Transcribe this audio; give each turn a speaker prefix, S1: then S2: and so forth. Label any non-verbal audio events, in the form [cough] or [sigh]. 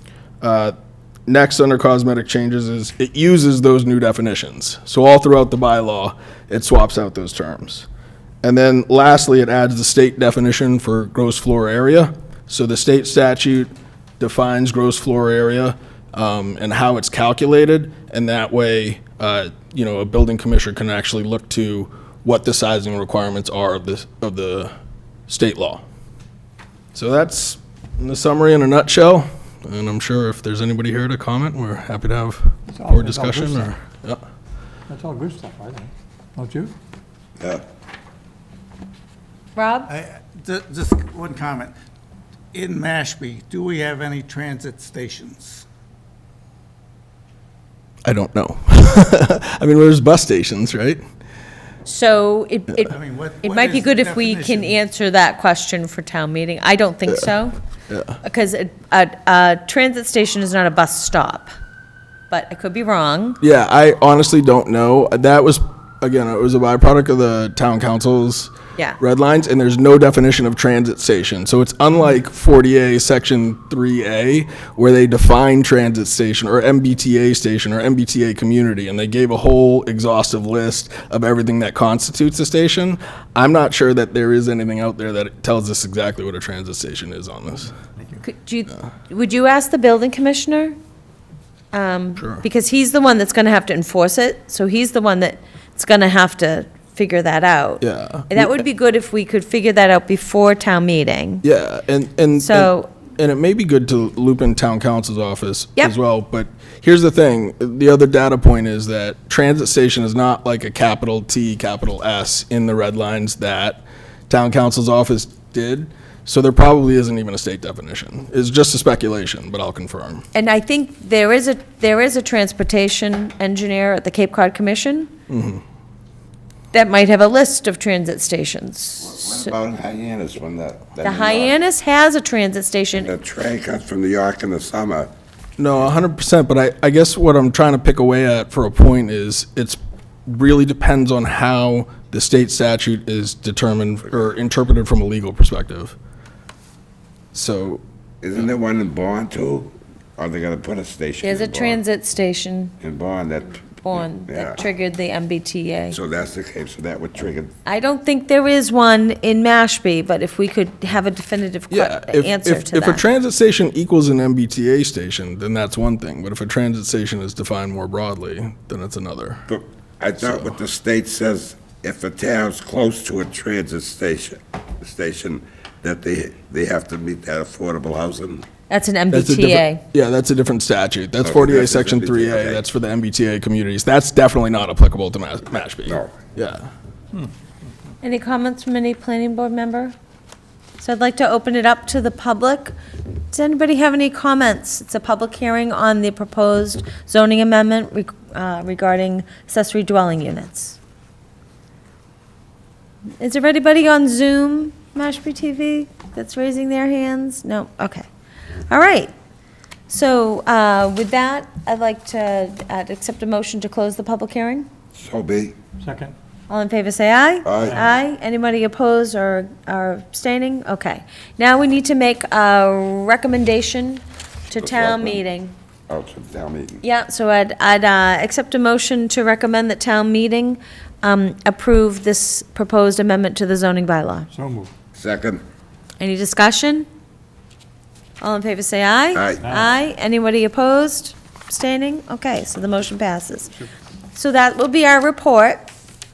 S1: Uh, Next, under cosmetic changes, is it uses those new definitions. So all throughout the bylaw, it swaps out those terms. And then lastly, it adds the state definition for gross floor area. So the state statute defines gross floor area um, and how it's calculated, and that way, uh, you know, a building commissioner can actually look to what the sizing requirements are of the, of the state law. So that's the summary in a nutshell, and I'm sure if there's anybody here to comment, we're happy to have
S2: It's all-
S1: more
S2: it's all good
S1: discussion or,
S2: stuff.
S1: yeah.
S2: That's all good stuff, I think. Don't you?
S3: Yeah.
S4: Rob?
S5: I- ju- Just one comment. In Mashpee, do we have any transit stations?
S1: I don't know. [laughs] I mean, there's bus stations, right?
S4: So it, it,
S5: I mean, what-
S4: it
S5: what
S4: might be
S5: is the
S4: good if we can
S5: definition?
S4: answer that question for town meeting. I don't think so. Because a, a- a transit station is not a bus stop, but I could be wrong.
S1: Yeah, I honestly don't know. That was, again, it was a byproduct of the town council's
S4: Yeah.
S1: red lines, and there's no definition of transit station. So it's unlike 40A, Section 3A, where they define transit station or MBTA station or MBTA community, and they gave a whole exhaustive list of everything that constitutes a station. I'm not sure that there is anything out there that tells us exactly what a transit station is on this.
S4: Could, do you, would you ask the building commissioner?
S1: Sure.
S4: Because he's the one that's gonna have to enforce it, so he's the one that's gonna have to figure that out.
S1: Yeah.
S4: And that would be good if we could figure that out before town meeting.
S1: Yeah, and and
S4: So-
S1: and, and it may be good to loop in town council's office
S4: Yep.
S1: as well. But here's the thing: the other data point is that transit station is not like a capital T, capital S in the red lines that town council's office did. So there probably isn't even a state definition. It's just a speculation, but I'll confirm.
S4: And I think there is a, there is a transportation engineer at the Cape Cod Commission
S1: Mm-hmm.
S4: that might have a list of transit stations.
S3: What about in Hyannis when the?
S4: The Hyannis has a transit station.
S3: The train comes from New York in the summer.
S1: No, hundred percent, but I, I guess what I'm trying to pick away at for a point is it's really depends on how the state statute is determined or interpreted from a legal perspective. So,
S3: Isn't there one in Bond too? Are they gonna put a station?
S4: There's
S3: in
S4: a
S3: Bourne?
S4: transit station
S3: In Bond that.
S4: on
S3: Yeah.
S4: that triggered the MBTA.
S3: So that's the case, so that would trigger.
S4: I don't think there is one in Mashpee, but if we could have a definitive que-
S1: yeah, if,
S4: answer
S1: if,
S4: to
S1: if a
S4: that.
S1: transit station equals an MBTA station, then that's one thing, but if a transit station is defined more broadly, then it's another.
S3: But I thought what the state says, if a town's close to a transit station, station, that they, they have to meet that affordable housing.
S4: That's an
S1: That's a different-
S4: MBTA.
S1: Yeah, that's a different statute, that's
S3: Okay,
S1: forty-eight,
S3: that's a
S1: section
S3: MBTA,
S1: three A,
S3: okay.
S1: that's for the MBTA communities, that's definitely not applicable to Mas- Mashpee.
S3: No.
S1: Yeah.
S4: Any comments from any planning board member? So I'd like to open it up to the public. Does anybody have any comments? It's a public hearing on the proposed zoning amendment reg- uh, regarding accessory dwelling units. Is there anybody on Zoom, Mashpee TV, that's raising their hands? No, okay. All right. So uh, with that, I'd like to uh, accept a motion to close the public hearing.
S3: So be,
S2: Second?
S4: All in favor, say aye.
S3: Aye.
S4: Aye. Anybody opposed or or abstaining? Okay. Now we need to make a recommendation to town
S3: Selectmen.
S4: meeting.
S3: oh, to town meeting.
S4: Yeah, so I'd, I'd uh, accept a motion to recommend that town meeting um, approve this proposed amendment to the zoning bylaw.
S2: So moved.
S3: Second,
S4: Any discussion? All in favor, say aye.
S3: Aye.
S4: Aye. Anybody opposed, abstaining? Okay, so the motion passes. So that will be our report